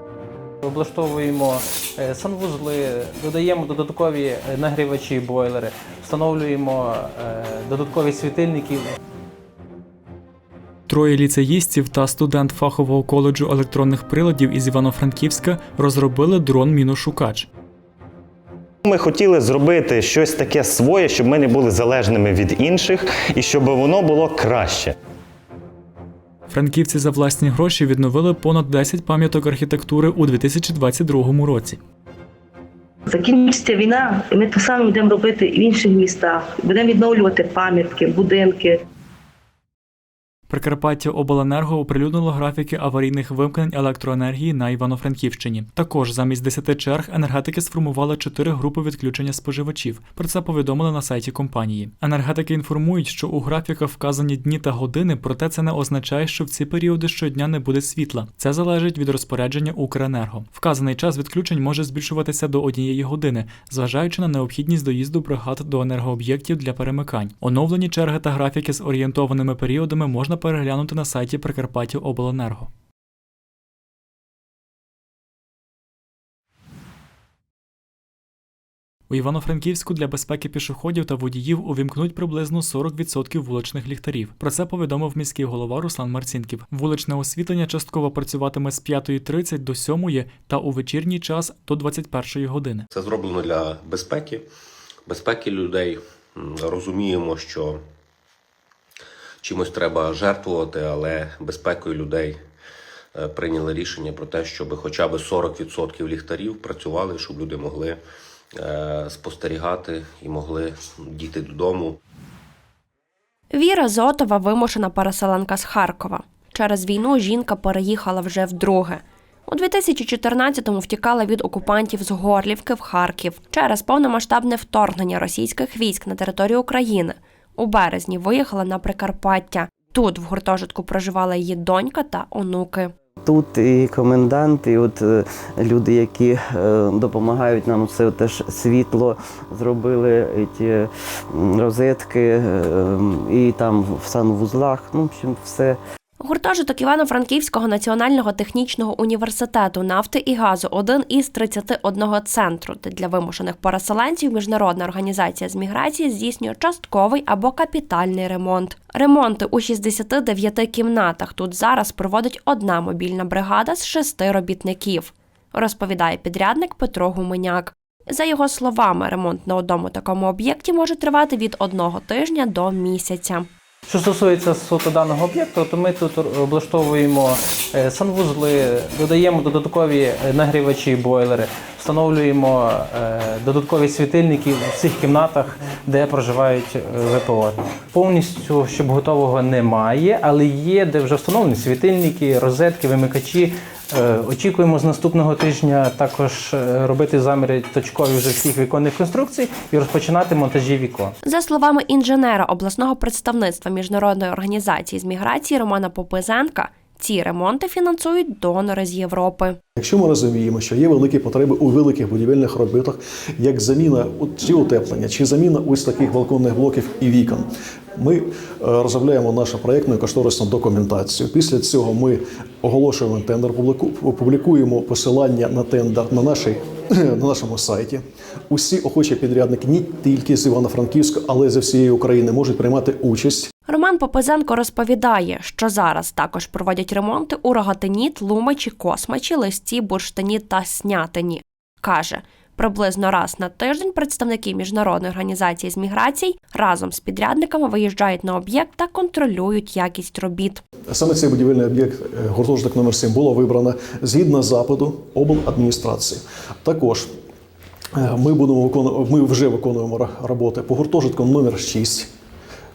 Облаштовуємо е, санвузли, додаємо додаткові е, нагрівачі, бойлери, встановлюємо е, додаткові світильники. Троє ліцеїстів та студент фахового коледжу електронних приладів із Івано-Франківська розробили дрон-міношукач. Ми хотіли зробити щось таке своє, щоб ми не були залежними від інших і щоб воно було краще. Франківці за власні гроші відновили понад 10 пам'яток архітектури у 2022 році. Закінчиться війна, і ми те саме будемо робити в інших містах. Будемо відновлювати пам'ятки, будинки. Прикарпаття Обленерго оприлюднило графіки аварійних вимкнень електроенергії на Івано-Франківщині. Також замість 10 черг енергетики сформували 4 групи відключення споживачів. Про це повідомили на сайті компанії. Енергетики інформують, що у графіках вказані дні та години, проте це не означає, що в ці періоди щодня не буде світла. Це залежить від розпорядження Укренерго. Вказаний час відключень може збільшуватися до однієї години, зважаючи на необхідність доїзду бригад до енергооб'єктів для перемикань. Оновлені черги та графіки з орієнтованими періодами можна переглянути на сайті Прикарпаття Обленерго. У Івано-Франківську для безпеки пішоходів та водіїв увімкнуть приблизно 40% вуличних ліхтарів. Про це повідомив міський голова Руслан Марцінків. Вуличне освітлення частково працюватиме з 5.30 до 7 та у вечірній час до 21 години. Це зроблено для безпеки, безпеки людей. Розуміємо, що чимось треба жертвувати, але безпекою людей е, прийняли рішення про те, щоб хоча б 40% ліхтарів працювали, щоб люди могли е, спостерігати і могли дійти додому. Віра Зотова вимушена переселенка з Харкова. Через війну жінка переїхала вже вдруге. У 2014-му втікала від окупантів з Горлівки в Харків через повномасштабне вторгнення російських військ на територію України. У березні виїхала на Прикарпаття. Тут в гуртожитку проживала її донька та онуки. Тут і комендант, і от е, люди, які е, допомагають нам, це теж світло зробили, ті розетки, е, і там в санвузлах. Ну, в общем, все. Гуртожиток Івано-Франківського національного технічного університету нафти і газу один із 31 центру, де для вимушених переселенців міжнародна організація з міграції здійснює частковий або капітальний ремонт. Ремонти у 69 кімнатах тут зараз проводить одна мобільна бригада з шести робітників, розповідає підрядник Петро Гуменяк. За його словами, ремонт на одному такому об'єкті може тривати від одного тижня до місяця. Що стосується суто даного об'єкту, то ми тут облаштовуємо е, санвузли, додаємо додаткові нагрівачі, нагрівачі, бойлери, встановлюємо е, додаткові світильники в цих кімнатах, де проживають е, ВПО. Повністю, щоб готового немає, але є, де вже встановлені світильники, розетки, вимикачі. Е, Очікуємо з наступного тижня також е, робити заміри точкові вже всіх віконних конструкцій і розпочинати монтажі вікон. За словами інженера обласного представництва міжнародної організації з міграції Романа Попизенка, ці ремонти фінансують донори з Європи. Якщо ми розуміємо, що є великі потреби у великих будівельних робитах, як заміна чи утеплення, чи заміна ось таких балконних блоків і вікон, ми е, розробляємо нашу проєктну і кошторисну документацію. Після цього ми оголошуємо тендер, публіку- публікуємо посилання на тендер на, нашій, на нашому сайті. Усі охочі підрядники не тільки з Івано-Франківська, але й з всієї України можуть приймати участь. Роман Попизенко розповідає, що зараз також проводять ремонти у Рогатині, Тлумачі, Космачі, Листі, Бурштині та Снятині. Каже, приблизно раз на тиждень представники міжнародної організації з міграцій разом з підрядниками виїжджають на об'єкт та контролюють якість робіт. Саме цей будівельний об'єкт е, гуртожиток номер 7 було вибрано згідно запиту обладміністрації. Також е, ми будемо виконувати, ми вже виконуємо роботи по гуртожитку номер 6